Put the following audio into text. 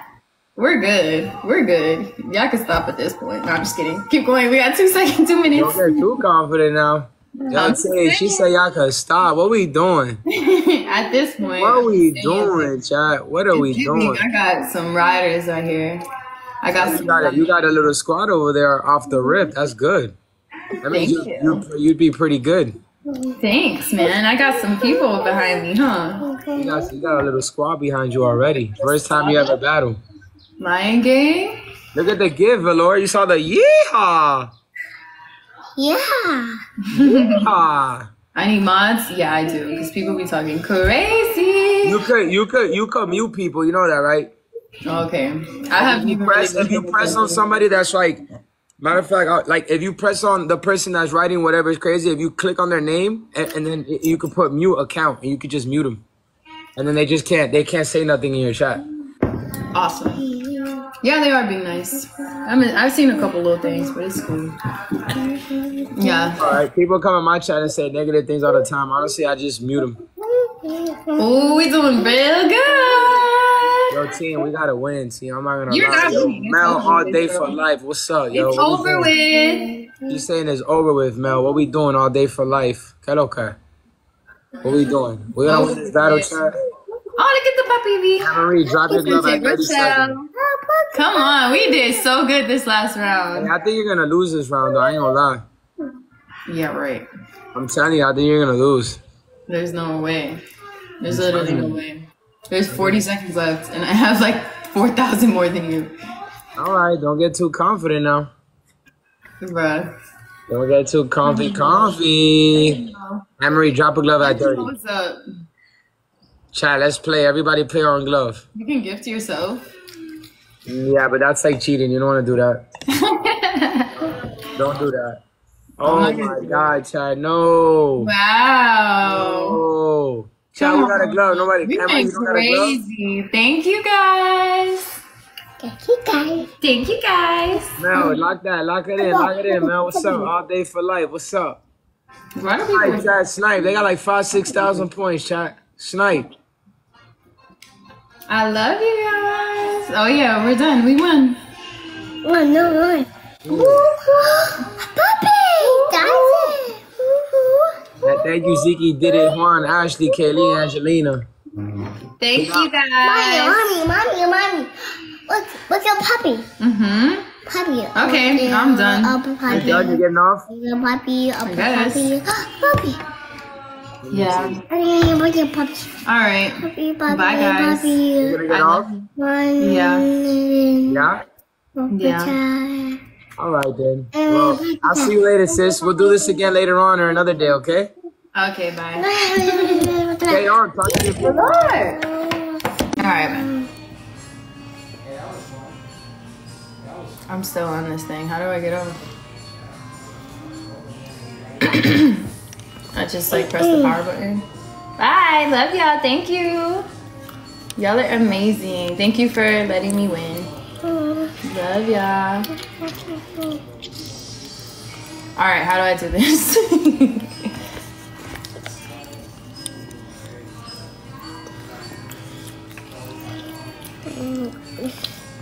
We're good. We're good. Y'all can stop at this point. No, I'm just kidding. Keep going. We got two seconds, two minutes. Don't get too confident now. Y'all say she said y'all could stop. What we doing? at this point. What are we doing, chat? What are we doing? I got some riders right here. I got You some. got a, you got a little squad over there off the rip. That's good. That means you, Thank you. you'd be pretty good. Thanks, man. I got some people behind me, huh? You got, you got a little squad behind you already. First time you ever battle. Lion game. Look at the give, Valor. You saw the yeehaw. Yeah. Yeehaw. I need mods. Yeah, I do, because people be talking crazy. You could, you could, you could mute people. You know that, right? Okay, I haven't you press if you press on somebody that's like matter of fact uh, like if you press on the person that's writing whatever is crazy if you click on their name and, and then you can put mute account and you could just mute them and then they just can't they can't say nothing in your chat. Awesome. Yeah, they are being nice. I mean, I've seen a couple little things, but it's cool. Yeah. all right people come in my chat and say negative things all the time. Honestly i just mute them Oh, we doing real good. yo team we gotta win team i'm not gonna You're lie. not yo, mel all day for life. What's up yo? It's What over with. you saying it's over with mel? What we doing all day for life? Que? Okay what we doing? We gonna win this battle chat Oh, look at the puppy V. Marie, drop your glove at 30 seconds. Come on, we did so good this last Hey, round. I think you're gonna lose this round though. I ain't gonna lie. Yeah, right. I'm telling you, I think you're gonna lose. There's no way. There's literally no way. There's 40 seconds left, and I have like 4,000 more than you. All right, don't get too confident now. Bruh. Don't get too comfy, comfy. Emery, drop a glove at 30. What's up? Chat, let's play. Everybody play on glove. You can gift yourself. Yeah, but that's like cheating. You don't want to do that. Don't do that. Oh not gonna my God, Chad, no. Wow. Oh. Chad, we got a glove. Nobody. We Emery, went you don't got a glove? crazy. Thank you guys. Thank you guys. Thank you guys. Mel, lock that. Lock it in. Lock it in, Mel. What's up? All day for life. What's up? Why do All right, people? Chad, snipe. They got like five, six thousand points, Chad. Snipe. I love you guys. Oh yeah, we're done. We won. One, no, one. Puppy! That's it. And thank you, Ziki, did it, Juan, Ashley, Kaylee, Angelina. Thank you guys. mommy, mommy, mommy. mommy. What's, what's your puppy? Mm-hmm. Puppy. Okay, I'm done. Oh, puppy. Done, you getting off? Your puppy, oh, puppy. Puppy. Yeah. I want your puppy. All right. Puppy, puppy, Bye, guys. puppy. You gonna I get love off? you. One. Yeah? Yeah. All right, then. Well, I'll see you later, sis. We'll do this again later on or another day, okay? Okay, bye. Stay on. Talk to you. All right, man. I'm still on this thing. How do I get off? I just like press the power button. Bye. Love y'all. Thank you. Y'all are amazing. Thank you for letting me win. Love y'all. All right. How do I do this?